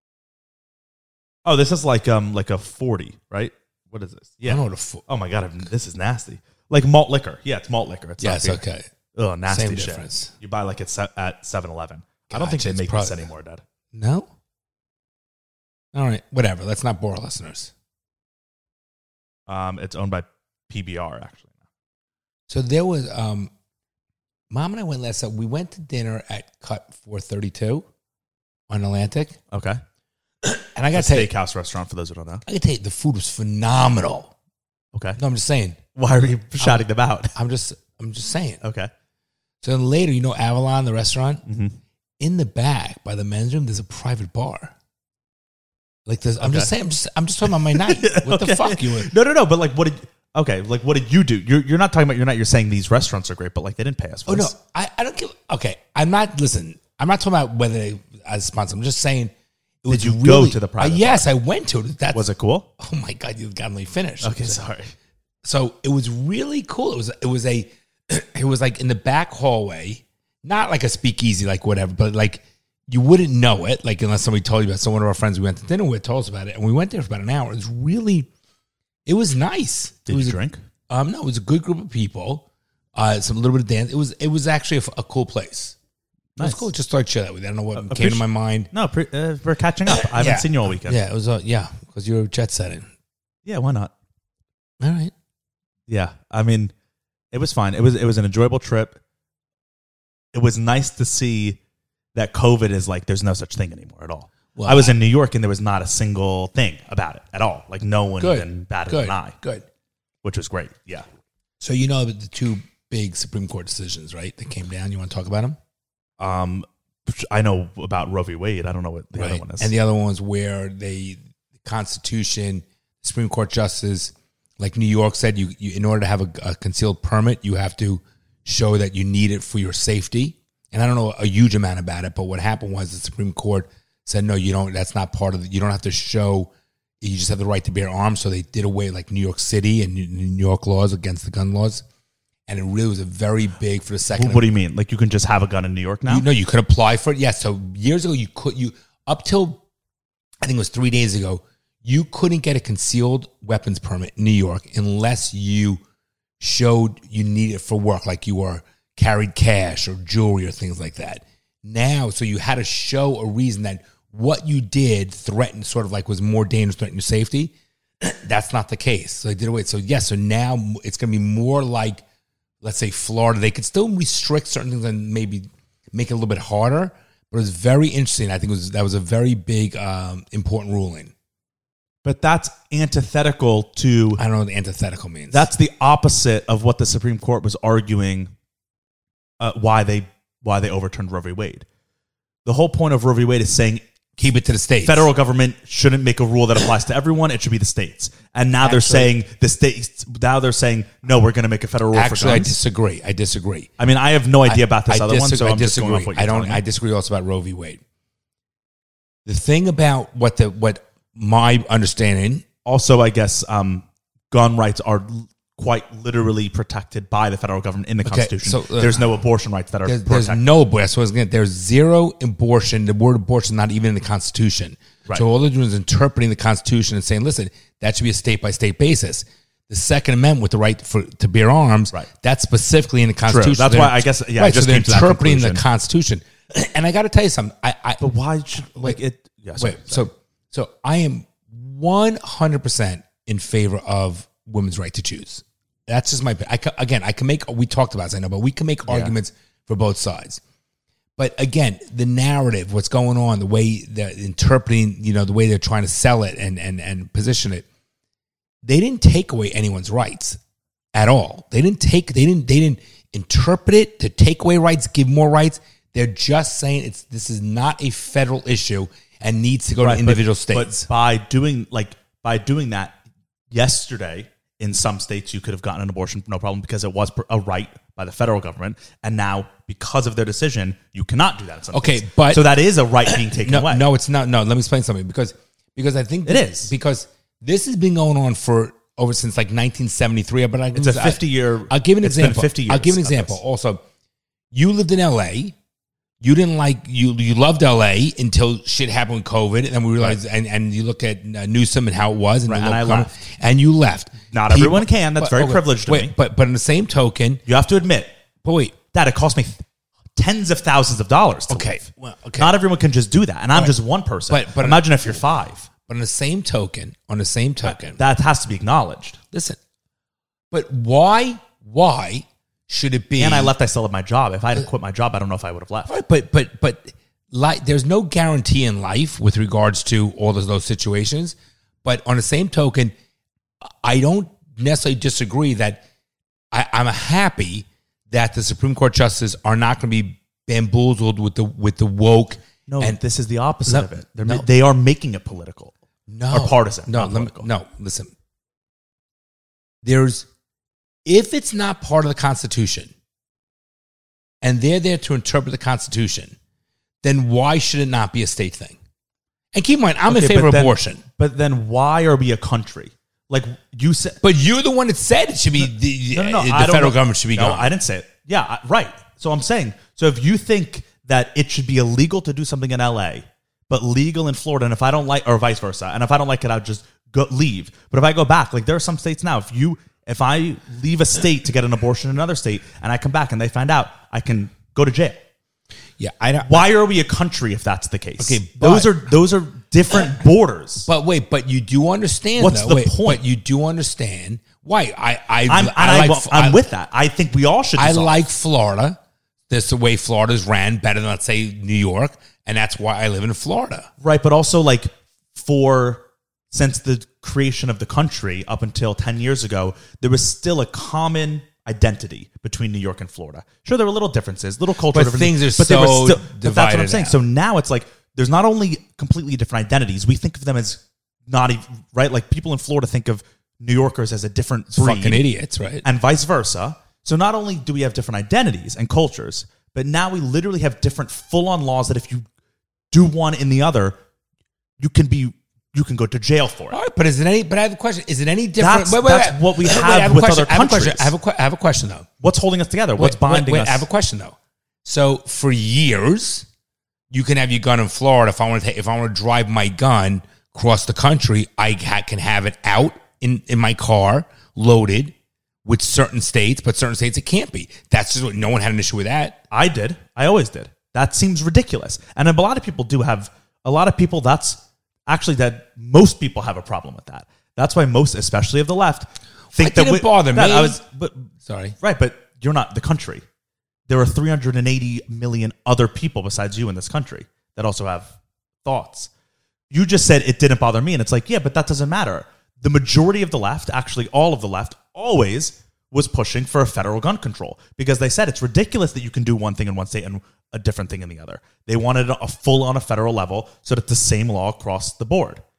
Oh, this is like um like a forty, right? What is this? I Yeah. don't know what a fo- Oh my god, I've, this is nasty. Like malt liquor. Yeah, it's malt liquor. It's not yes, beer. okay. Oh, nasty Same shit. difference. You buy like at se- at 7-Eleven. I don't Gotcha, think they it's make this probably- anymore, Dad. No. All right, whatever. Let's not bore our listeners. Um, it's owned by PBR actually. So there was, um, mom and I went last. night. we went to dinner at Cut Four Thirty Two on Atlantic, Okay, and I got to tell you, steakhouse restaurant for those who don't know. I got to tell you, the food was phenomenal. Okay, No, I'm just saying. why are you shouting them out? I'm just, I'm just saying. Okay, So then later, you know, Avalon, the restaurant, Mm-hmm. in the back by the men's room, there's a private bar. Like this, I'm just Okay. saying, I'm just, I'm just talking about my night. What Okay. the fuck you? No, no, no. But like, what did? Okay, like, what did you do? You're you're not talking about. You're not. You're saying these restaurants are great, but like, they didn't pay us. For Oh no, this. I, I don't give. Okay, I'm not. Listen, I'm not talking about whether they as sponsor. I'm just saying. It was you go to the private Uh, yes, I went to it. That's Was it cool? Oh my god, you've got me finished. Okay, sorry. so it was really cool. It was it was a it was like in the back hallway, not like a speakeasy, like whatever, but like you wouldn't know it, like unless somebody told you about. So one of our friends we went to dinner with told us about it, and we went there for about an hour. It was really, it was nice. Did it was you drink? um, no, it was a good group of people. Uh, some little bit of dance. It was it was actually a, f- a cool place. It Nice. was cool. Just start share that with. you. I don't know what came to appreciate- my mind. No, pre- uh, we're catching up. I haven't Yeah. seen you all weekend. Yeah, it was. Uh, yeah, because you were jet setting. yeah. Why not? All right. Yeah, I mean, it was fine. It was it was an enjoyable trip. It was nice to see that COVID is like there's no such thing anymore at all. Well, I was in New York and there was not a single thing about it at all. Like no one Good. even batted good. an eye, Good. which was great. Yeah. So you know the two big Supreme Court decisions, right? That came down. You want to talk about them? Um, I know about Roe v. Wade. I don't know what the other right. one is. And the other one's where they the Constitution, Supreme Court justice, like New York said, you, you in order to have a, a concealed permit, you have to show that you need it for your safety. And I don't know a huge amount about it, but what happened was the Supreme Court said no, you don't. That's not part of it. You don't have to show. You just have the right to bear arms. So they did away like New York City and New- New York laws against the gun laws. And it really was a very big for the second. what do you mean? Like you can just have a gun in New York now? You, no, you could apply for it. Yes. So years ago, you could you up till I think it was three days ago, you couldn't get a concealed weapons permit in New York unless you showed you need it for work, like you were carried cash or jewelry or things like that. Now, so you had to show a reason that what you did threatened, sort of like was more dangerous, threatened your safety. That's not the case. So they did away. So yes, so now m- it's going to be more like, let's say Florida. They could still restrict certain things and maybe make it a little bit harder. But it was very interesting. I think it was that was a very big, um, important ruling. But that's antithetical to I don't know what antithetical means. that's the opposite of what the Supreme Court was arguing uh, why they why they overturned Roe v. Wade. The whole point of Roe v. Wade is saying keep it to the state. federal government shouldn't make a rule that applies to everyone; it should be the states. And now they're saying the states. Now they're saying no, we're going to make a federal rule Actually, for I guns. disagree. I disagree. I mean, I have no idea about this I other one, dis- so I I'm just going off disagree. what you're I don't. telling me. I disagree also about Roe v. Wade. The thing about what the what my understanding Also, I guess um, gun rights are l- quite literally protected by the federal government in the Constitution. so, uh, there's no abortion rights that are there's, there's protected. no abortion. So I was gonna- there's zero abortion. The word abortion is not even in the Constitution. Right. So all they're doing is interpreting the Constitution and saying, listen, that should be a state by state basis. The Second Amendment with the right for, to bear arms, Right. that's specifically in the Constitution. That's They're- why I guess- yeah, I right, just so they're came to that interpreting the conclusion. Constitution. And I got to tell you something. I, I but why should like Wait. it? Yes. Wait, so so I am one hundred percent in favor of women's right to choose. That's just my. I ca- again, I can make. We talked about this, I know, but we can make arguments for both sides. But again, the narrative, what's going on, the way they're interpreting, you know, the way they're trying to sell it and and and position it, they didn't take away anyone's rights at all. They didn't take. They didn't. They didn't interpret it to take away rights, give more rights. They're just saying it's this is not a federal issue and needs to go to Right, but- individual but states. by doing like by doing that yesterday in some states you could have gotten an abortion no problem because it was pr- a right by the federal government and now because of their decision you cannot do that in some Okay, states. but- so that is a right being taken no, away no, it's not. No, let me explain something because because I think It is. because this has been going on for over since like 1973. But I, it's a 50 year I'll give an it's been example. 50 years I'll give an of this. example. Also, you lived in LA. You didn't like you. You loved LA until shit happened with COVID, and then we realized. And, and you look at uh, Newsom and how it was, and, the and local I government, left. and you left. Not everyone can. That's very privileged of wait, me. But but in the same token, you have to admit but wait, that it cost me tens of thousands of dollars to Okay, leave. well, okay. not everyone can just do that and i'm just one person But- but- imagine if you're five but on the same token, on the same token, that has to be acknowledged listen. But why why should it be? and i left i still have my job if i had quit my job i don't know if i would have left Right, but but but like, there's no guarantee in life with regards to all those, those situations. But on the same token, I don't necessarily disagree that I, I'm happy that the Supreme Court justices are not going to be bamboozled with the with the woke. No, and this is the opposite No, of it. They're, no. They are making it political. no or partisan, No, not let me, political. no. Listen, there's if it's not part of the Constitution, and they're there to interpret the Constitution, then why should it not be a state thing? And keep in mind, I'm in Okay, favor but of then- abortion, But then why are we a country? Like you said, but you're the one that said it should be the, no, no, no, the I don't federal know- government should be No, gone. I didn't say it. Yeah, I, right. So I'm saying, so if you think that it should be illegal to do something in LA, but legal in Florida, and if I don't like, or vice versa, and if I don't like it, I'll just go leave. But if I go back, like there are some states now, if you, if I leave a state to get an abortion in another state, and I come back and they find out, I can go to jail. yeah, I don't. Why are we a country if that's the case? Okay, those but- are those are different borders. But wait, but you do understand. What's though, the wait, point? But you do understand why I I I'm, and I like- am I- with that. I think we all should. I dissolve. like Florida. That's the way Florida's ran better than, let's say, New York. And that's why I live in Florida. right, but also like for since the creation of the country up until ten years ago, there was still a common identity between New York and Florida. Sure, there were little differences, little cultural But differences, things are but they were so still- but that's what I'm divided saying. now. So now it's like there's not only completely different identities. We think of them as not even right. Like people in Florida think of New Yorkers as a different breed. Fucking idiots, right? and vice versa. So not only do we have different identities and cultures, but now we literally have different full-on laws that if you do one in the other, you can be you can go to jail for All it. right, but is it any? But I have a question. Is it any different? That's- that's what we have I a with question. other I have a question. countries. I have a, que- I have a question though. What's holding us together? What's Wait, binding wait, wait, us? I have a question though. So for years, you can have your gun in Florida. If I want to, if I want to drive my gun across the country, I ha- can have it out in in my car, loaded with certain states, but certain states it can't be. That's just what no one had an issue with that. I did. I always did. That seems ridiculous. And a lot of people do have a lot of people that's actually that most people have a problem with that. That's why most, especially of the left, think It that didn't we- bother that me. I was, but Sorry. Right, but you're not the country. There are 380 million other people besides you in this country that also have thoughts. You just said it didn't bother me, and it's like, yeah, but that doesn't matter. The majority of the left, actually all of the left, always was pushing for a federal gun control because they said it's ridiculous that you can do one thing in one state and a different thing in the other. They wanted a full on a federal level so that the same law across the board,